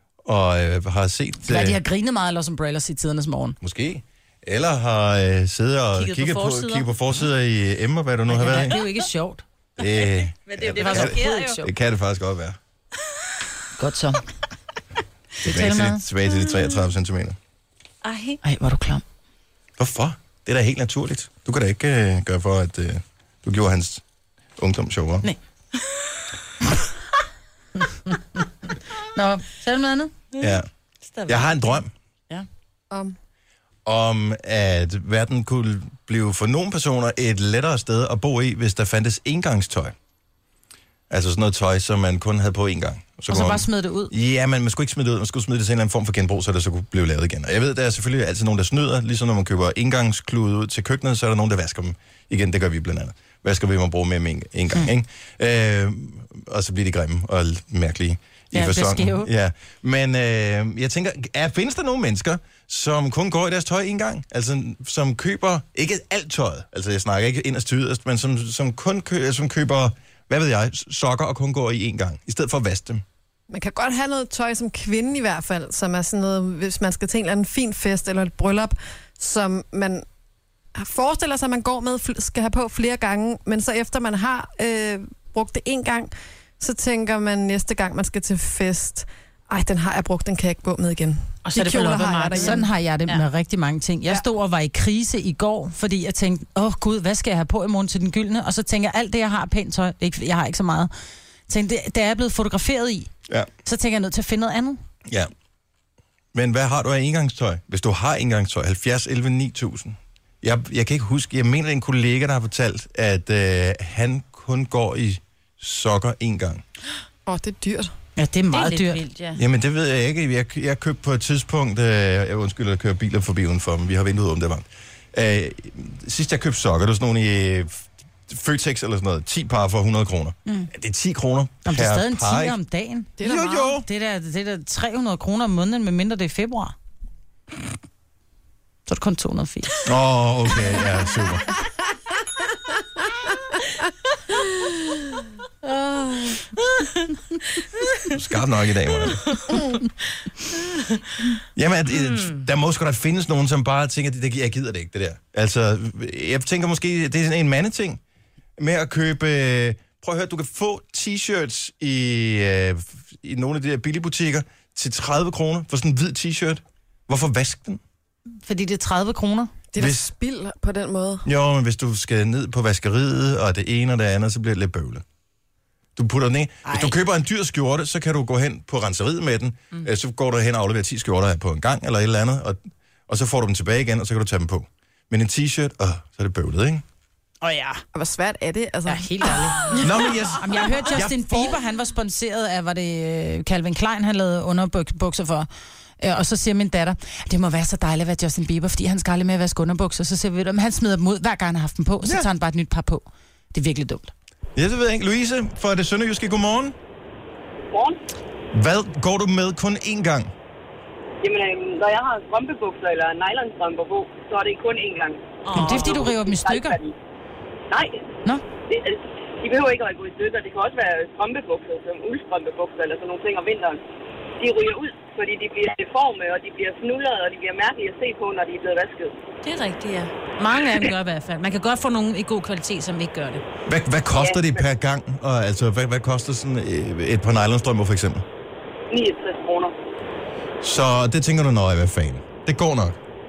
og øh, har set, Ja, øh, de har grinet meget af Los Umbrellas i tidernes morgen. måske, eller har øh, siddet og Kigget kigget, på kigget, på, forsider. kigget på forsider i øh, Emma, hvad du nu har været i. Det er jo ikke sjovt. Det, Men det er jo det, var der så kan, sker overhovedet jo. det kan det faktisk godt være. Godt så. Tilbage til, tæller de, med. Mm. tilbage til de 33 cm. Ej, Ej, var du klam. Hvorfor? Det er da helt naturligt. Du kan da ikke øh, gøre for, at øh, du gjorde hans ungdom sjovere. Nej. Nå, så er det noget andet. Ja. Jeg har en drøm. Om, om, at verden kunne blive for nogle personer et lettere sted at bo i, hvis der fandtes engangstøj. Altså sådan noget tøj, som man kun havde på én gang. Og så kunne bare smid det ud. Ja, men man skulle ikke smide det ud. Man skulle smide det til en eller anden form for genbrug, så det så kunne blive lavet igen. Og jeg ved, der er selvfølgelig altid nogen, der snyder. Ligesom når man køber engangsklude ud til køkkenet, så er der nogen, der vasker dem. Igen, det gør vi blandt andet. Vasker vi, man bruger med dem en, en gang, mm. ikke? Øh, og så bliver de grimme og l- mærkelige i Ja, det er fasongen. skæve. Ja, men øh, jeg tænker, er, findes der nogle mennesker, som kun går i deres tøj en gang? Altså, som køber, ikke alt tøjet, altså jeg snakker ikke inderst til yderst, men som, som kun kø, som køber, hvad ved jeg, sokker og kun går i en gang, i stedet for at vaske dem. man kan godt have noget tøj som kvinde i hvert fald, som er sådan noget, hvis man skal til en eller anden fin fest eller et bryllup, som man forestiller sig, at man går med, fl- skal have på flere gange, men så efter man har øh, brugt det en gang, så tænker man næste gang, man skal til fest, ej, den har jeg brugt, den kan jeg ikke gå med igen. Og så er De det på kjoler har jeg loppemarked. derhjemme. Sådan har jeg det Ja. ja. med rigtig mange ting. Jeg Ja. stod og var i krise i går, fordi jeg tænkte, åh oh, gud, hvad skal jeg have på i morgen til den gyldne? Og så tænker jeg, alt det, jeg har af pænt tøj, ikke, jeg har ikke så meget, tænkte, det, det er jeg blevet fotograferet i. Ja. Så tænker jeg, jeg er nødt til at finde noget andet. Ja. Men hvad har du af engangstøj? Hvis du har engangstøj, 70, 11, 9000. Jeg, jeg kan ikke huske, jeg mener, det er en kollega, der har fortalt, at øh, han kun går i sokker en gang. Åh, det er dyrt. Ja, det er meget det er dyrt. lidt vildt, ja. Jamen, det ved jeg ikke. Jeg, jeg købte på et tidspunkt... Øh, jeg undskylder, at køre biler forbi udenfor, men vi har vinduet om det varmt. Øh, sidst jeg købte sokker, det var sådan nogle i øh, Føtex eller sådan noget. 10 par for 100 kroner. Mm. Det er 10 kroner Om det er stadig en par, 10 ikke? om dagen. Det er da Jo, meget. jo. Det er da, det er da 300 kroner om måneden, medmindre det er februar. Så er det kun 280. Åh, oh, okay. Ja, super. Skarp nok i dag, Maja. Jamen, at, øh, der må sgu da findes nogen, som bare tænker, det, det, jeg gider det ikke, det der. Altså, jeg tænker måske, det er sådan en mandeting med at købe... øh, Prøv at høre, du kan få t-shirts i, øh, i nogle af de der billige butikker til 30 kroner for sådan en hvid t-shirt. Hvorfor vask den? Fordi det er 30 kroner. Det er da Hvis- spild på den måde. Jo, men hvis du skal ned på vaskeriet, og det ene og det andet, så bliver det lidt bøvlet. Du putter den i. Hvis du køber en dyr skjorte, så kan du gå hen på renseriet med den. Mm. Så går du hen og afleverer 10 skjorter på en gang, eller et eller andet, og, og så får du dem tilbage igen, og så kan du tage dem på. Men en t-shirt, åh, så er det bøvlet, ikke? Åh oh, ja. Og hvor svært er det? Altså, Ja, helt ærligt. Nå, men jeg... Jamen, jeg hørte Jeg Justin jeg får- Bieber, han var sponsoreret af, var det øh, Calvin Klein, han lavede underbukser for. Øh, Og så siger min datter, det må være så dejligt at være Justin Bieber, fordi han skal aldrig mere vaske underbukser. Så siger vi, at han smider dem ud, hver gang han har haft dem på, så Ja. tager han bare et nyt par på. Det er virkelig dumt. Ja, det ved jeg ikke. Louise fra det sønderjyske, godmorgen. Morgen. Hvad går du med kun én gang? Jamen, øhm, når jeg har strømpebukser eller nylonstrømper på, så er det kun én gang. Jamen, det er fordi, du river dem i stykker. Nej, Nå, det, altså, de behøver ikke at gå i stykker. Det kan også være strømpebukser, som uldstrømpebukser eller sådan nogle ting om vinteren. De ryger ud, fordi de bliver deforme, og de bliver snullede, og de bliver mærkelige at se på, når de er blevet vasket. Det er rigtigt, ja. Mange af dem gør i hvert fald. Man kan godt få nogen i god kvalitet, som ikke gør det. Hvad, hvad koster Ja. det per gang? Og, altså, hvad, hvad koster sådan øh, et par nylonstrømper, for eksempel? 69 kroner. Så det tænker du, nøj, hvad fanden. Det går nok.